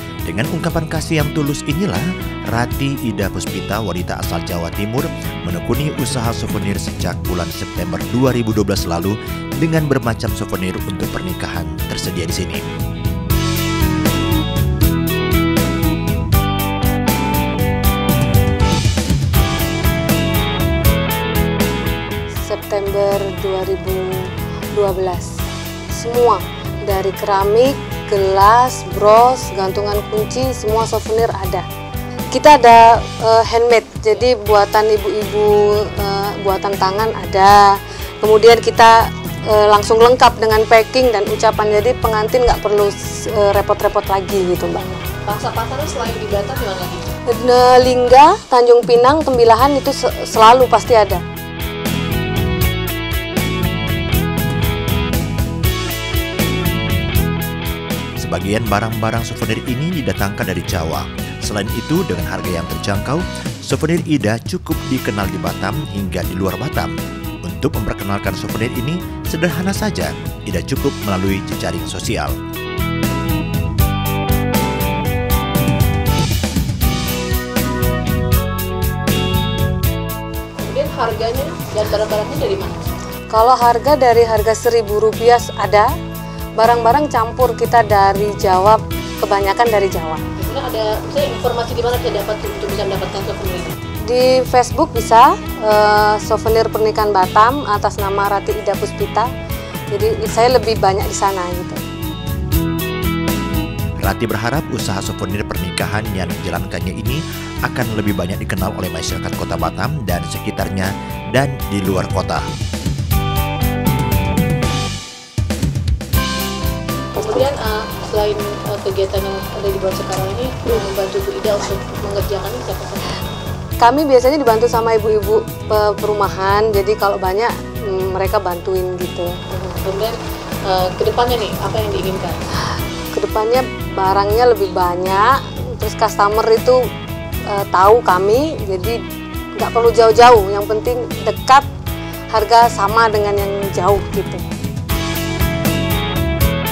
Dengan ungkapan kasih yang tulus inilah Rati Ida Puspita, wanita asal Jawa Timur, menekuni usaha souvenir sejak bulan September 2012 lalu dengan bermacam souvenir untuk pernikahan tersedia di sini. September 2012 semua dari keramik, gelas, bros, gantungan kunci, semua souvenir ada. Kita ada uh, handmade, jadi buatan ibu-ibu, uh, buatan tangan ada. Kemudian kita uh, langsung lengkap dengan packing dan ucapan, jadi pengantin nggak perlu repot-repot uh, lagi gitu mbak. Pasar-pasarnya selain di Batam di mana lagi? Lingga, Tanjung Pinang, Tembilahan itu selalu pasti ada. Sebagian barang-barang souvenir ini didatangkan dari Jawa. Selain itu, dengan harga yang terjangkau, souvenir Ida cukup dikenal di Batam hingga di luar Batam. Untuk memperkenalkan souvenir ini sederhana saja, Ida cukup melalui jejaring sosial. Kemudian harganya dan barang-barangnya dari mana? Kalau harga dari harga seribu rupiah ada, barang-barang campur kita dari Jawa, kebanyakan dari Jawa. Kemudian ada saya informasi di mana saya dapat untuk bisa mendapatkan souvenir ini? Di Facebook bisa uh, souvenir pernikahan Batam atas nama Rati Ida Puspita. Jadi saya lebih banyak di sana gitu. Rati berharap usaha souvenir pernikahan yang dijalankannya ini akan lebih banyak dikenal oleh masyarakat kota Batam dan sekitarnya dan di luar kota. Uh, selain uh, kegiatan yang ada di bawah sekarang ini membantu Bu Ida untuk mengerjakan siapa saja? Kami biasanya dibantu sama ibu-ibu perumahan, jadi kalau banyak mm, mereka bantuin gitu. Kemudian uh, ke depannya nih apa yang diinginkan? Ke depannya barangnya lebih banyak, terus customer itu uh, tahu kami, jadi nggak perlu jauh-jauh, yang penting dekat, harga sama dengan yang jauh gitu.